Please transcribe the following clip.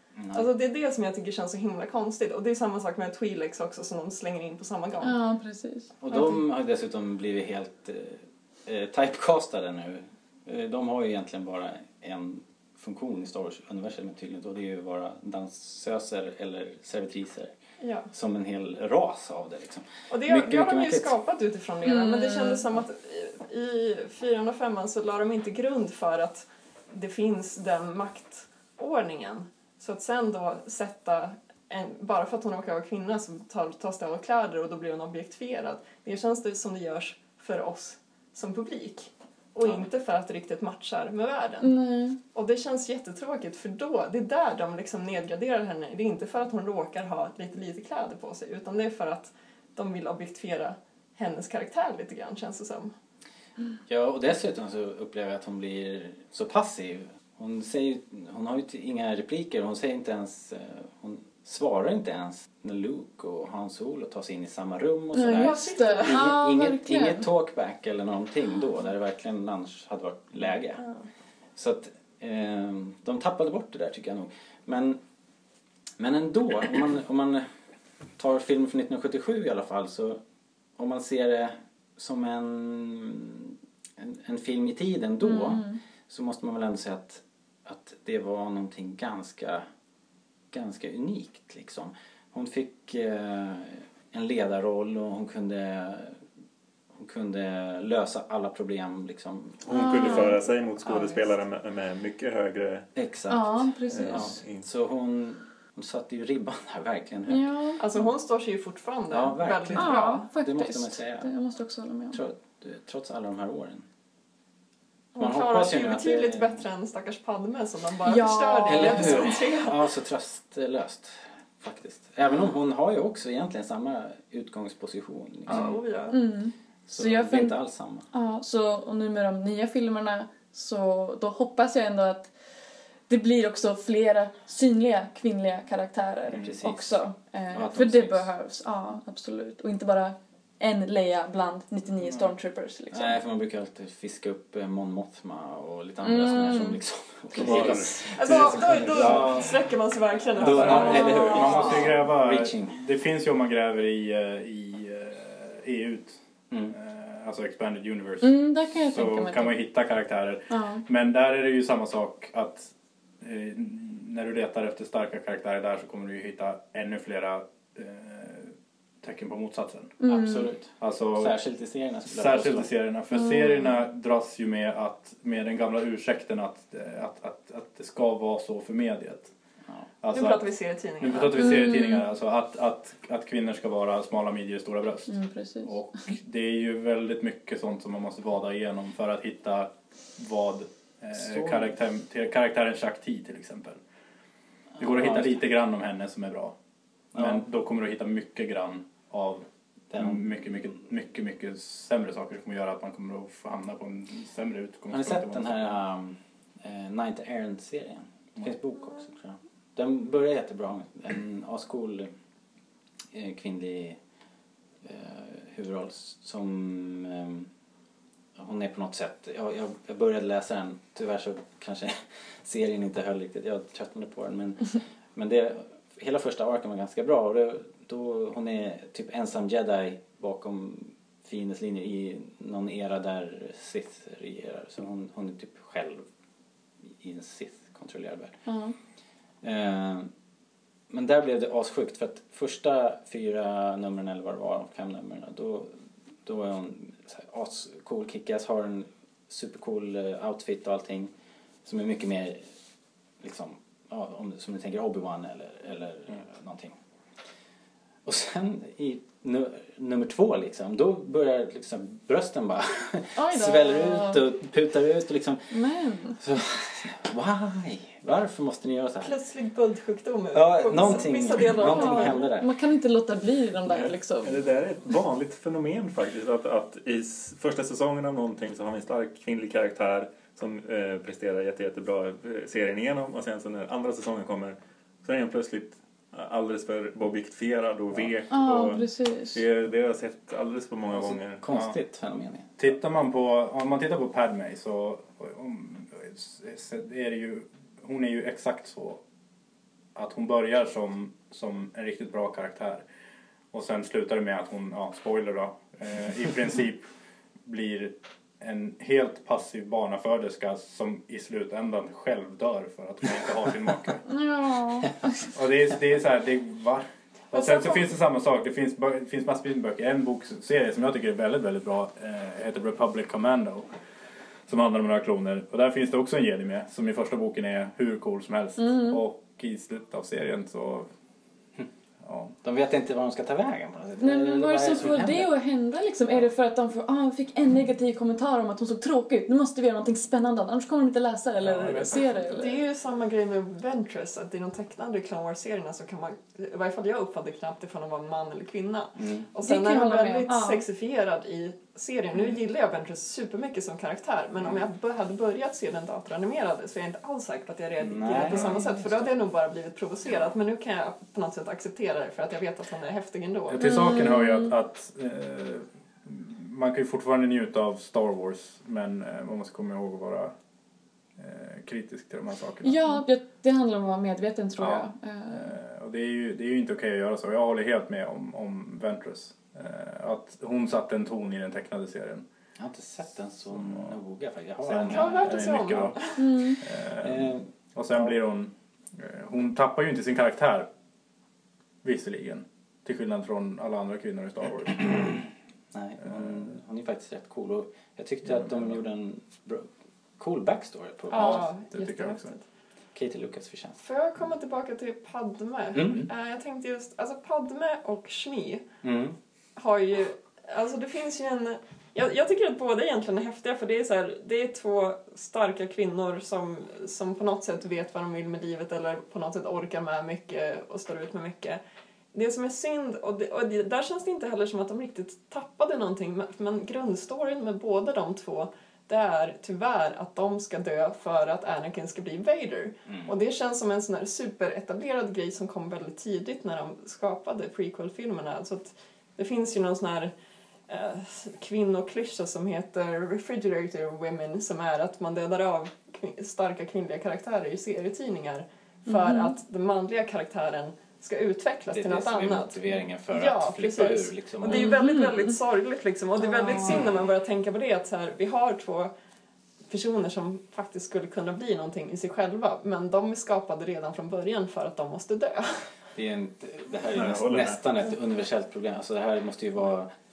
Alltså det är det som jag tycker känns så himla konstigt. Och det är samma sak med Twi'leks också som de slänger in på samma gång. Ja, precis. och de har dessutom blivit helt eh, eh, typecastade nu. Eh, de har ju egentligen bara en funktion i Star Wars-universumet tydligen och det är ju att vara dansöser eller servitriser. Ja. Som en hel ras av det liksom. Och det, Mycket, det har mycket de ju märkligt. skapat utifrån redan. Men det Mm. kändes som att i, i 405 så la de inte grund för att det finns den maktordningen. Så att sen då sätta en, bara för att hon råkar vara kvinna så tar, tas det av kläder och då blir hon objektifierad. Det känns det som det görs för oss som publik. Och Ja. inte för att det riktigt matchar med världen. Nej. Och det känns jättetråkigt för då, det är där de liksom nedgraderar henne. Det är inte för att hon råkar ha lite lite kläder på sig utan det är för att de vill objektifiera hennes karaktär lite grann känns det som. Ja, och dessutom så upplever jag att hon blir så passiv. Hon, säger, hon har ju inga repliker. Hon säger inte ens... eh, Hon svarar inte ens när Luke och Han Solo tar sig in i samma rum och sådär. Ja, det. Inget, Ja, inget, inget talkback eller någonting då, där det verkligen annars hade varit läge. Så att Eh, de tappade bort det där tycker jag nog. Men, men ändå, om man, om man tar filmen från 1977 i alla fall så om man ser det som en, en, en film i tiden då Mm. så måste man väl ändå säga att, att det var någonting ganska, ganska unikt liksom. Hon fick eh, en ledarroll och hon kunde, hon kunde lösa alla problem liksom. Hon kunde föra sig mot skådespelare med, med mycket högre... Exakt. Ja, precis. Ja, så hon, hon satte ju ribban där verkligen högt. Ja, Alltså hon står sig ju fortfarande Ja, verkligen. väldigt ja bra. faktiskt. Det måste man säga. Det jag måste jag också hålla med om. Trots, trots alla de här åren. Hon Man klarar sig ju att det- betydligt bättre än stackars Padme som de bara Ja. förstörde i Eller episod hur? Ja, så tröstlöst faktiskt. Även om hon har ju också egentligen samma utgångsposition. Liksom. Ja, oh ja. Mm. Så, Så jag det är inte alls samma. Ja, så och nu med de nya filmerna så då hoppas jag ändå att det blir också flera synliga kvinnliga karaktärer Precis. också. Eh, Ja, de för det syns. behövs, ja absolut. Och inte bara en Leia bland 99 stormtroopers liksom. Nej, för man brukar alltid fiska upp eh, Mon Mothma och lite andra Mm. sådana som liksom... Alltså, då, då Ja. sträcker man sig verkligen Då- eller hur? Man måste ju gräva. Reaching. Det finns ju om man gräver i, eh, i eh, EU. Mm. Alltså Expanded Universe. Mm, där kan jag tänka så mig. kan man hitta karaktärer. Ja. Men där är det ju samma sak att eh, när du letar efter starka karaktärer där så kommer du ju hitta ännu flera eh, tecken på motsatsen. Mm. Absolut. Alltså, Särskilt i serierna Särskilt i serierna. För Mm. serierna dras ju med, att, med den gamla ursäkten att, att, att, att det ska vara så för mediet. Ja. Alltså nu pratar vi att, serietidningar. nu pratar vi Mm. serietidningar. Alltså att, att, att kvinnor ska vara smala midjor och stora bröst. Mm. Och det är ju väldigt mycket sånt som man måste vada igenom för att hitta vad eh, karaktär, till- karaktären Shakti till exempel. Det går att hitta lite grann om henne som är bra. Men Ja. då kommer du att hitta mycket grann av Den- mycket, mycket, mycket, mycket sämre saker som kommer göra att man kommer att få hamna på en sämre Har ni utgångspunkt. sett den här um, eh, Ninth Errant-serien? Det finns bok också tror jag. Den börjar jättebra. En ascool eh, kvinnlig eh, huvudroll som ehm, hon är på något sätt, jag, jag, jag började läsa den, tyvärr så kanske serien inte höll riktigt, jag tröttnade på den men, men det, hela första arken var ganska bra och det, då hon är typ ensam jedi bakom fiendens linjer i någon era där Sith regerar så hon, hon är typ själv i en Sith-kontrollerad värld. Ja. Eh, men där blev det assjukt för att första fyra numren eller vad det var, fem numren, då, då är hon ascool, kickass, har en supercool eh, outfit och allting som är mycket mer liksom, ja, om, som ni tänker Obi-Wan eller, eller eh, någonting. Och sen i nu, nummer två liksom, då börjar liksom brösten bara sväller ut och putar ut och liksom Men, så, why? Varför måste ni göra så här? Plötslig bultsjukdom. Ja, någonting- vissa delar av någonting hände där. man kan inte låta bli de där liksom. Men det där är ett vanligt fenomen faktiskt. Att, att i första säsongen av någonting så har vi en stark kvinnlig karaktär som eh, presterar jätte, jättebra eh, serien igenom och sen så när andra säsongen kommer så är den plötsligt alldeles för objektifierad och vek. Ja, och precis. det, det har jag sett alldeles för många Alltså, gånger. Konstigt fenomen. Tittar man på, om man tittar på Padme så om, så är det ju, hon är ju exakt så att hon börjar som, som en riktigt bra karaktär och sen slutar det med att hon, ja spoiler då, eh, i princip blir en helt passiv barnaföderska som i slutändan själv dör för att hon inte har sin make. Ja. Och det är, det är så här, det va? Men Och sen så finns det samma sak, det finns, det finns massor med böcker. En bokserie som jag tycker är väldigt, väldigt bra eh, heter Republic Commando. Som handlar om några kloner. Och där finns det också en jedi med, som i första boken är hur cool som helst. Mm. Och i slutet av serien så... Ja. De vet inte vad de ska ta vägen på något sätt. Nej, men vad är det som får det att hända liksom? Är det för att de får, ah, fick en negativ kommentar om att hon såg tråkig ut? Nu måste vi göra någonting spännande annars kommer de inte läsa Ja, eller vet se det. Eller? Det är ju samma grej med Ventress, att i de tecknade Clone Wars-serierna så kan man, i varje fall jag uppfattade knappt ifall hon var man eller kvinna. Mm. Och Det sen är med. väldigt Ja. sexifierad i serien. Nu gillar jag Ventress supermycket som karaktär men om jag b- hade börjat se den datoranimerade så är jag inte alls säker på att jag reagerar på samma sätt för då hade jag nog bara blivit provocerad men nu kan jag på något sätt acceptera det för att jag vet att hon är häftig ändå. Till saken hör ju att, att eh, man kan ju fortfarande njuta av Star Wars men eh, man måste komma ihåg att vara eh, kritisk till de här sakerna. Ja, det, det handlar om att vara medveten tror Ja. jag. Eh, Eh, och det är, ju, det är ju inte okej att göra så. Jag håller helt med om, om Ventress. Eh, att hon satte en ton i den tecknade serien. Jag har inte sett den så noga faktiskt. Jag har Sen, den hört den det är så mycket bra. Mm. Eh, Eh, och sen blir hon... Eh, hon tappar ju inte sin karaktär. Visserligen. Till skillnad från alla andra kvinnor i Star Wars. nej, hon, hon är faktiskt rätt cool. Och jag tyckte att de gjorde en cool backstory på Ja, det tycker jag också. Katie Lucas förtjänst. Får jag komma tillbaka till Padme? Mm. Eh, Jag tänkte just, alltså Padme och Shmi Mm. Har ju, alltså det finns ju en, jag, jag tycker att båda egentligen är häftiga för det är så här, det är två starka kvinnor som, som på något sätt vet vad de vill med livet eller på något sätt orkar med mycket och står ut med mycket. Det som är synd, och, det, och det, där känns det inte heller som att de riktigt tappade någonting, men, grundstoryn med båda de två det är tyvärr att de ska dö för att Anakin ska bli Vader. Och det känns som en sån här superetablerad grej som kom väldigt tidigt när de skapade prequel-filmerna. Alltså att det finns ju någon sån här eh, kvinnoklyscha som heter refrigerator women som är att man dödar av kvin- starka kvinnliga karaktärer i serietidningar för Mhm. att den manliga karaktären ska utvecklas Det är till det något som är annat. motiveringen för Ja, att flippa precis. ur. Liksom. Och det är ju väldigt, Mhm. väldigt sorgligt liksom. Och det är väldigt synd när man börjar tänka på det att så här, vi har två personer som faktiskt skulle kunna bli någonting i sig själva men de är skapade redan från början för att de måste dö. Det, är en, det här är jag näst, nästan ett universellt problem. Alltså det här måste ju vara